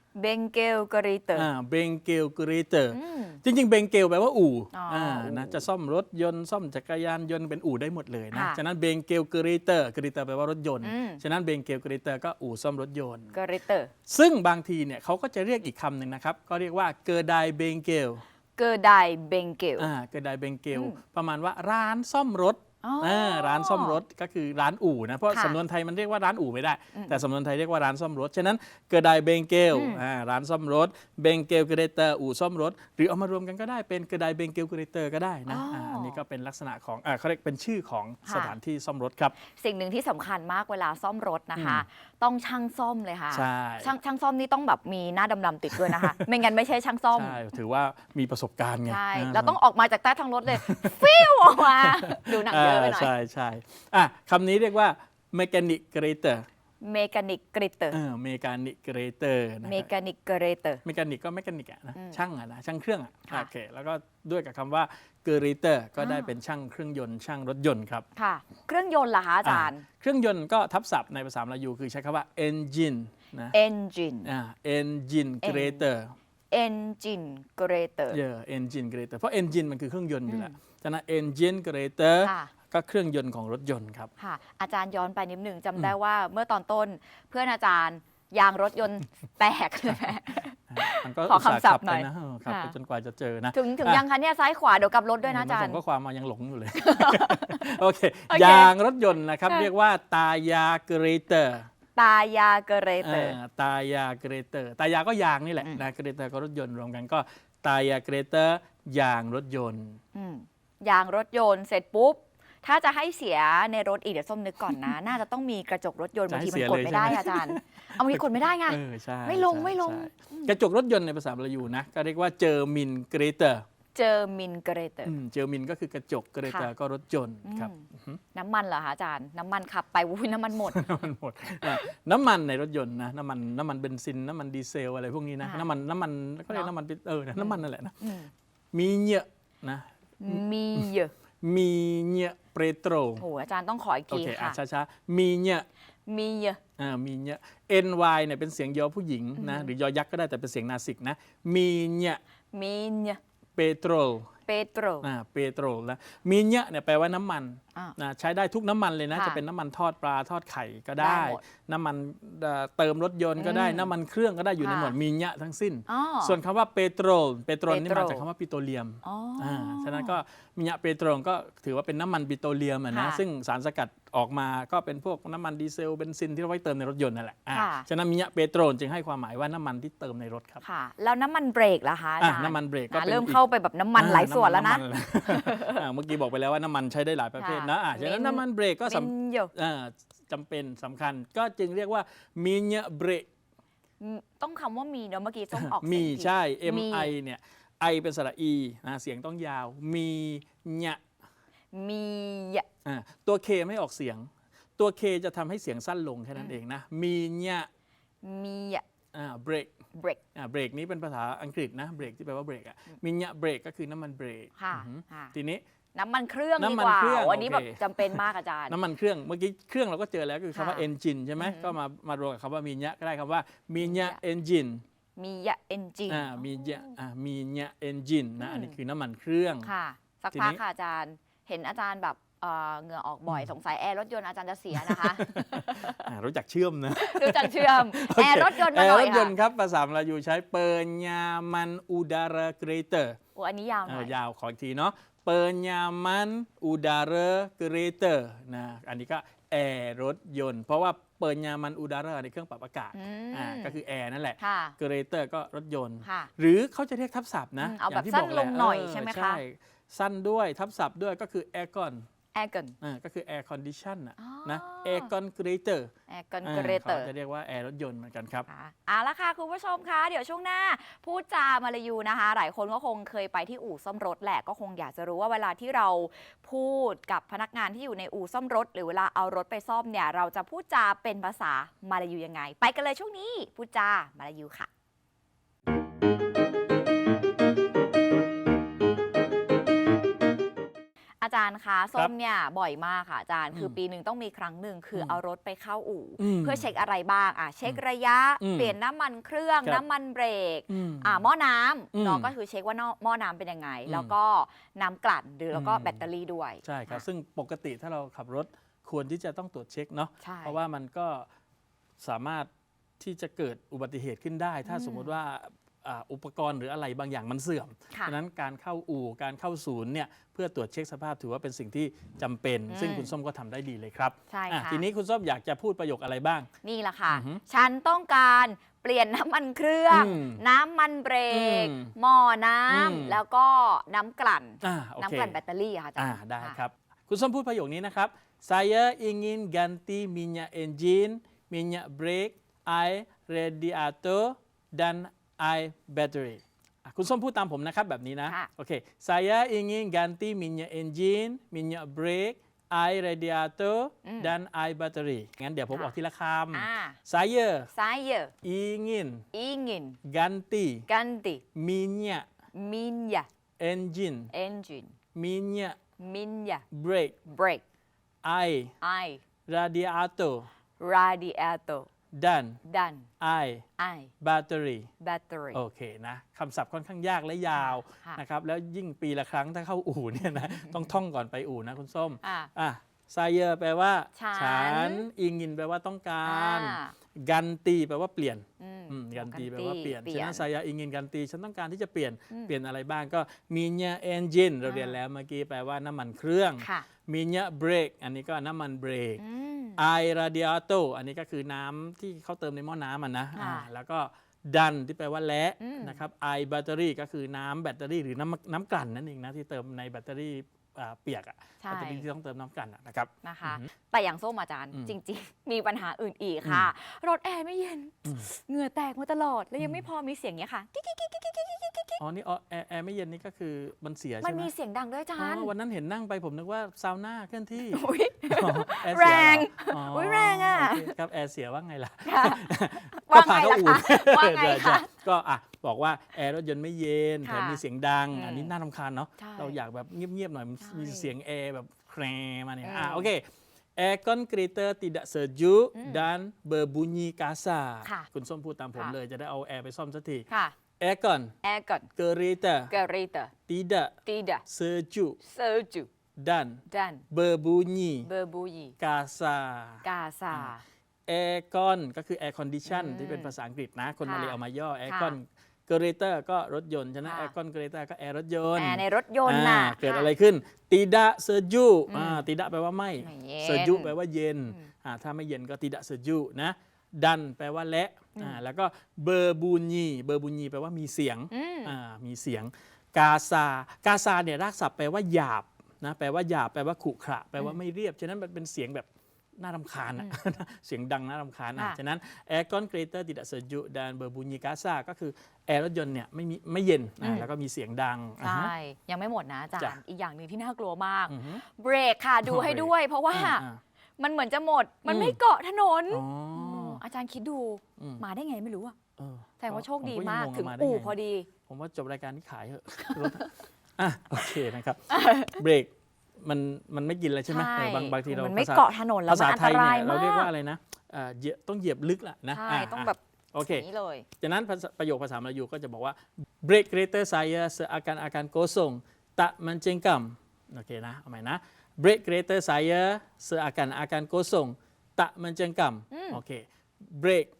เบงเกลกรีเตอร์ อ่าเบงเกลกรีเตอร์อืมจริงๆ เบงเกลแปลว่าอู่อ๋ออ่านะจะซ่อมรถยนต์ซ่อมจักรยานยนต์เป็นอู่ได้หมดเลยนะ ค่ะฉะนั้นเบงเกลกรีเตอร์กรีเตอร์แปลว่ารถยนต์ อืม ฉะนั้นเบงเกลกรีเตอร์ก็อู่ซ่อมรถยนต์ กรีเตอร์ซึ่งบางทีเนี่ยเขาก็จะเรียกอีกคำหนึ่งนะครับ ก็เรียกว่าเกอร์ไดเบงเกลเกอร์ไดเบงเกล อ่าเกอร์ไดเบงเกล อืม ประมาณว่าร้านซ่อมรถอ๋ออ่า ร้านซ่อมรถก็คือร้านอู่นะเพราะค่ะสำนวนไทยมันเรียกว่าร้านอู่ไม่ได้อืมแต่สำนวนไทยเรียกว่าร้านซ่อมรถฉะนั้นเกอร์ไดเบงเกลอืมอ่าร้านซ่อมรถเบงเกลเกเรเตอร์อู่ซ่อมรถ หรือเอามารวมกันก็ได้เป็นเกอร์ไดเบงเกลเกเรเตอร์ก็ได้นะอ๋ออ่าอั นนี้ก็เป็นลักษณะของอ่าเขาเรียกเป็นชื่อของค่ะ สถานที่ซ่อมรถครับ สิ่งหนึ่งที่สำคัญมากเวลาซ่อมรถนะคะ ต้องช่างซ่อมเลยค่ะ ใช่ ช่างช่างซ่อมนี่ต้องแบบมีหน้าดำๆติดด้วยนะคะ ไม่งั้นไม่ใช่ช่างซ่อม ใช่ถือว่ามีประสบการณ์ไงใช่าเราต้องออกมาจากใต้ทางรถเลย ฟิวออกมา ดูหนังเยอะไปหน่อย ใช่ใช่อะคำนี้เรียกว่า mechanic grader เมกานิกกริเตอร์เออ mechanic grader นะเมกานิกกรเตอร์ เมกานิกก็ mechanic อะนะอืมช่างอะนะช่างเครื่องอะค่ะโอเคแล้วก็ด้วยกับคำว่า grader ก็ได้อ่า เป็นช่างเครื่องยนต์ช่างรถยนต์ครับค่ะ เครื่องยนต์ล่ะคะอาจารย์อ่เครื่องยนต์ก็ทับศัพท์ในภาษามลายูคือใช้คำว่า engine นะ engine อ่า engine grader engine กรเตอร์เยอ engine grader เพราะ engine มันคือเครื่องยนต์อยู่แล้วฉะนั้น engine grader ค่ะ ก็เครื่องยนต์ของรถยนต์ครับ ค่ะ อาจารย์ย้อนไปนิดหนึ่งจำได้ว่าเมื่อตอนต้นเพื่อนอาจารย์ยางรถยนต์แตกใช่ไหมอมันก็ขออุตส่าห์คำศัขัพท์หน่อยไปนะเออขับไปค่ะ จนกว่าจะเจอนะถึงถึงอะยังคะเนี่ยซ้ายขวาเดี๋ยวกลับรถด้วยนะอาจารส่ย์ งข้อความมายังหลงอยู่เลย โอเค โอเคยางรถยนต์นะครับ ค่ะ เรียกว่าตายาเกรเตอร์ตายาเกเรเตอร์ ตายาเกรเตอร์ ตายาก็ยางนี่แหละอืม นะเกรเตอร์ก็รถยนต์รวมกันก็ตายาเกรเตอร์ยางรถยนต์อืมยางรถยนต์เสร็จปุ๊บ ถ้าจะให้เสียในรถอีกเดี๋ยวส้มนึกก่อนนะ น่าจะต้องมีกระจกรถยนต์จะบางให้ทีมันเสียกดเลยไม่ใช่ได้ไหมอาจารย์ เอาบางทีกดไม่ได้ไง เออใช่ไม่ลงใช่ไม่ลง ใช่กระจกรถยนต์ในภาษาบาลียูนะ ก็เรียกว่าเจอมินเกรเตอร์เจอมินเกเรเตอร์ เจอมินก็คือกระจกเกรเตอร์ค่ะ ก็รถยนต์ครับอืมน้ำมันเหรอคะอาจารย์ น้ำมันขับไปวุ้ยน้ำมันหมด น้ำมันหมดอะน้ำมันในรถยนต์นะน้ำมันน้ำมันเบนซินน้ำมันดีเซลอะไรพวกนี้นะค่ะน้ำมันน้ำมันก็เรียกเนอะ น้ำมันปิเออน้ำมันนั่นแหละนะอืมมีเยอะนะ มีเยอะมีเยอะ เปโตรโอ้โหอาจารย์ต้องขออีกโอทีเคอะค่ะ ช้าๆมีเยอะมีเยอะอ่ามีเยอะ ny เนี่ยเป็นเสียงยอผู้หญิงนะหรือยอยักษ์ก็ได้แต่เป็นเสียงนาสิกนะมีเยอะมีเยอะเปโตรเปโตร อ่าเปโตรนะมีเยอะเนี่ยแปลว่าน้ำมันอ่า นะใช้ได้ทุกน้ำมันเลยนะ ค่ะจะเป็นน้ำมันทอดปลาทอดไข่ก็ได้ ได้หมดน้ำมันเอ่อเติมรถยนต์ก็ได้อืมน้ำมันเครื่องก็ได้อยู่ในค่ะ หมวดมีเยอะทั้งสิ้น อ๋อ ส่วนคำว่าเปโตรเปโตรนี่เปโตรมาจากคำว่าปิโตรเลียมอ๋อออ่าฉะนั้นก็มีเยอะเปโตรก็ถือว่าเป็นน้ำมันปิโตรเลียมอะนะค่ะซึ่งสารสกัดออกมาก็เป็นพวกน้ำมันดีเซลเบนซินที่เราไว้เติมในรถยนต์นั่นแหละอ่าค่ะ ฉะนั้นมีเยอะเปโตรจึงให้ความหมายว่าน้ำมันที่เติมในรถครับค่ะ แล้วน้ำมันเบรกล่ะคะอาอะจารย์น้ำมันเบรกก็อะเป็นเริ่มอีก เข้าไปแบบน้ำมันหลายส่วนแล้วนะำมัอ่าเมื่อกี้บอกไปแล้วว่าน้ำมันใช้ได้หลายประเภทนะอะค่ะฉะนั้นมินน้ำมันเบรกก็สำมินเยอะอ่าจำเป็นสำคัญก็จึงเรียกว่ามีเนยเบรกอืมต้องคำว่ามีเนาะเมื่อกี้ส้มออกเสียงมีผิด ใช่ M มี I เนี่ย I เป็นสระ E นะเสียงต้องยาว มีเนยมีเยอะอ่าตัว K ไม่ออกเสียง ตัว K จะทำให้เสียงสั้นลงแค่นั้นเองนะมีเนยมีเยอะอ่าเบรกเบรกอ่าเบรกนี้เป็นภาษาอังกฤษนะเบรกที่แปลว่าเบรกอะมีเนยเบรกก็คือน้ำมันเบรกค่ะอือหือค่ะ ทีนี้ น้ำมันเครื่องดีน้ำมันกว่าเครื่องโอันนี้โอแบเคบจำเป็นมากอาจารย์ น้ำมันเครื่องเมื่อกี้เครื่องเราก็เจอแล้วคือคำว่า ค่ะ engine ใช่ไหมอือหือก็มามารวมกับคำว่ามีเนยก็ได้คำว่ามีเนยมีเนย engine มีเยอะเอนจินอ่ามีเยอะอ่ามีเนย engine นะอันนี้คือน้ำมันเครื่อง ค่ะ สักทีพักนี้ ค่ะอาจารย์ เห็นอาจารย์แบบเอ่อเหงื่อออกบ่อยสงสัยแอร์รถยนต์อาจารย์จะเสียนะคะอ่ารู้จักเชื่อมนะ ดูจักเชื่อมแอร์รถยนต์แอมาหร์น่อรยถยค่ะนต์ครับภาษามลายูใช้เปิญญามันอุดาระเกรเตอร์โอ้อันนี้ยาวหน่อย ยาวขออีกทีเนาะ เปิญญามันอุดาระเกรเตอร์นะอันนี้ก็แอร์รถยนต์ เพราะว่าเปิญญามันอุดาระในเครื่องปรับอากาศอืมอ่าก็คือแอร์นั่นแหละค่ะเกรเตอร์ก็รถยนต์ค่ะหรือเขาจะเรียกทับศัพท์นะอืมเอาย่แบบที่สั้นบกแหลละงหน่อยเใช่ไหมคะ ใช่ สั้นด้วยทับศัพท์ด้วยก็คือแอร์กอน แอร์กันอ่าก็คือแอร์คอนดิชันอ๋อนะแอร์กอนเกรเตอร์แอร์กันเกรเตอร์จะเรียกว่าแอร์รถยนต์เหมือนกันครับ ค่ะเอาละค่ะ คุณผู้ชมคะ เดี๋ยวช่วงหน้า พูดจามาลายูนะคะ หลายคนก็คงเคยไปที่อู่ซ่อมรถแหละ ก็คงอยากจะรู้ว่าเวลาที่เราพูดกับพนักงานที่อยู่ในอู่ซ่อมรถ หรือเวลาเอารถไปซ่อมเนี่ย เราจะพูดจาเป็นภาษามาลายูยังไง ไปกันเลยช่วงนี้ พูดจามาลายูค่ะ อาจารย์คะส้มเนี่ยบ่อยมากค่ะอาจารย์ คืออมปีหนึ่งต้องมีครั้งหนึ่งคืออมเอารถไปเข้าอู่อืมเพื่อเช็คอะไรบ้างอะเช็คระยะอืมเปลี่ยนน้ำมันเครื่องครับน้ำมันเบรกอืมอ่าหม้อน้อืมำเนาะก็คือเช็คว่าหม้อน้ำเป็นยังไงอืมแล้วก็น้ำกลั่นหรือแล้วก็อืมแบตเตอรี่ด้วยใช่ครับอะซึ่งปกติถ้าเราขับรถควรที่จะต้องตรวจเช็คเนาะใช่เพราะว่ามันก็สามารถที่จะเกิดอุบัติเหตุขึ้นได้ ถ้าอืมสมมติว่า อ่าอุปกรณ์หรืออะไรบางอย่างมันเสื่อมค่ะฉะนั้นการเข้าอู่การเข้าศูนย์เนี่ยเพื่อตรวจเช็คสภาพถือว่าเป็นสิ่งที่จำเป็นอืมซึ่งคุณส้มก็ทำได้ดีเลยครับใช่อะค่ะทีนี้คุณส้มอยากจะพูดประโยคอะไรบ้าง นี่แหละค่ะอือหือฉันต้องการเปลี่ยนน้ำมันเครื่องอืมน้ำมันเบรกอืมหม้อน้อืมำแล้วก็น้ำกลั่นอ่าโอน้ำเคกลั่นแบตเตอรี่อะค่ะอาจารอ่าย์ได้ะครับ คุณส้มพูดประโยคนี้นะครับ saya ingin ganti minyak engine minyak brake air radiator dan air battery อะคุณส้มพูดตามผมนะครับแบบนี้นะค่ะโอเค saya ingin ganti minyak engine minyak brake air radiator อืม dan air battery งั้นเดี๋ยวผมค่ะออกทีละคอ่าำ saya ซ้ายเยอะ ingin อิงิน ganti กันติ minyak มินยา engine เอนจิน minyak มินยา brake เบรก air ไอ radiator ราดิเอโต dan ดัน air ไอ battery แบตเตอรี่โอเคนะคำศัพท์ค่อนข้างยากและยาวค่ะนะครับแล้วยิ่งปีละครั้งถ้าเข้าอู่เนี่ยนะต้องท่องก่อนไปอู่นะคุณส้มอ่าอะซายเยอร์แปลว่า ฉันนอิงยินแปลว่าต้องการอ่ากันตีแปลว่าเปลี่ยนอืมอืม กันตี ganti แปลว่าเปลี่ยนเปลี่ยนฉะนั้น saya ingin ganti ฉันต้องการที่จะเปลี่ยนอืมเปลี่ยนอะไรบ้างก็ minyak engine เราอ่าเรียนแล้วเมื่อกี้แปลว่าน้ำมันเครื่องค่ะ minyak brake อันนี้ก็น้ำมันเบรกอืม i radiator อันนี้ก็คือน้ำที่เขาเติมในหม้อน้ำอะนะค่ะอ่าแล้วก็ดันที่แปลว่าและอืมนะครับ i battery ก็คือน้ำแบตเตอรี่หรือน้ำน้ำกลั่นนั่นเองนะที่เติมในแบตเตอรี่ อ่าเปียกอะใช่จะเป็นที่ต้องเติมน้ำกันนะครับ นะคะ อือแต่อย่างโซ่มอาจารย์ อืมจริง ๆ มีปัญหาอื่นอีกค่ะ รถแอร์ไม่เย็นเหงื่อแตกมาตลอด แล้วยังไม่พอมีเสียงเนี้ยค่ะอ๋อนี่อ๋อแอร์ไม่เย็นนี่ก็คือมันเสียมัใช่นไหมมีเสียงดังด้วยอาจารย์วันนั้นเห็นนั่งไปผมนึกว่าซาวน่าเคลื่อนที่แรงอุ้ยแรงอะครับแอร์เสียว่าไงล่ะว่าไงล่ะก็ผ่านเอู่ว่าไงใช่ะ ก็อะบอกว่าแอร์รถยนต์ไม่เย็นแถมค่ะมีเสียงดังอืมอันนี้น่ารำคาญเนาะ ใช่เราอยากแบบเงียบๆหน่อยมันใช่มีเสียงแอร์แบบแครมาเนี่ยอืมอะโอเค Aircon kereta tidak sejuk อืม dan berbunyi kasar ค่ะ คุณส้มพูดตามผมค่ะ เลยจะได้เอาแอร์ไปซ่อมสักที ค่ะ Aircon แอร์ก่อน kereta เกเรเตอร์ tidak ตีดะ sejuk เซอร์จู dan ดัน berbunyi เบอร์บูยี kasar กาซา แอร์กอนก็คือแอร์คอนดิชันอืมที่เป็นภาษาอังกฤษนะ คนค่ะมาเลยเอามาย่อแอร์กอนเกเรเตอร์ก็รถยนต์ ฉะนั้น ค่ะแอร์กอนเกเรเตอร์ก็แอร์รถยนต์แอร์ในรถยนต์น่ะอ่าเกิดค่อะไรขึ้นตีดะเซจูอืมตีดะแปลว่าไม่ไม่เย็นเซจูแปลว่าเย็นอืมอ่าถ้าไม่เย็นก็ตีดะเซจูนะ ดันแปลว่าและอืม อ่าแล้วก็เบอร์บูญีเบอร์บูญีแปลว่ามีเสียง อืม อ่ามีเสียงกาซากาซาเนี่ยรากศัพท์แปลว่าหยาบนะแปลว่าหยาบแปลว่าขรุขระแปลว่าไม่เรียบ ฉะนั้นมันเป็นเสียงแบบ น่ารำคาญอะ เสียงดังน่ารำคาญอะค่ะ ฉะนั้น aircon creator tidak sejuk dan berbunyi kasar ก็คือแอร์รถยนต์เนี่ยไม่มีไม่เย็นอือะมแล้วก็มีเสียงดังใช่อ่าฮะ ยังไม่หมดนะอาจารจ้ะย์อีกอย่างหนึ่งที่น่ากลัวมาก อือฮึเบรกค่ะดูอ๋อให้เบรกด้วย เพราะว่าอ่าอ่ามันเหมือนจะหมด มันอืม ไม่เกาะถนนอ๋อมอาจารย์คิดดูอืมมาได้ไงไม่รู้อะเออแสดงว่าโชคดีผยังมากงถึงาไอู่ไพอดี ผมว่าจบรายการนี้ขายเถอะรถอะโอเคนะครับ เบรก มันมันไม่กินเลยใช่ไหมใช่เออบางบางทีเรามันไม่ภษเกาะถนนแล้วภาษามันอันไทตยราเนี่ยยเรามากเรียกว่าอะไรนะเอ่อเหยียบต้องเหยียบลึกล่ะนะใช่ะต้องะแบบโอเค นี้เลย จากนั้นภาษาประโยคภาษามลายูก็จะบอกว่า break greater saya seakan akan kosong tak mencengkam โอเคนะเอาใหม่นะ break greater saya seakan akan kosong tak mencengkam อืม โอเค break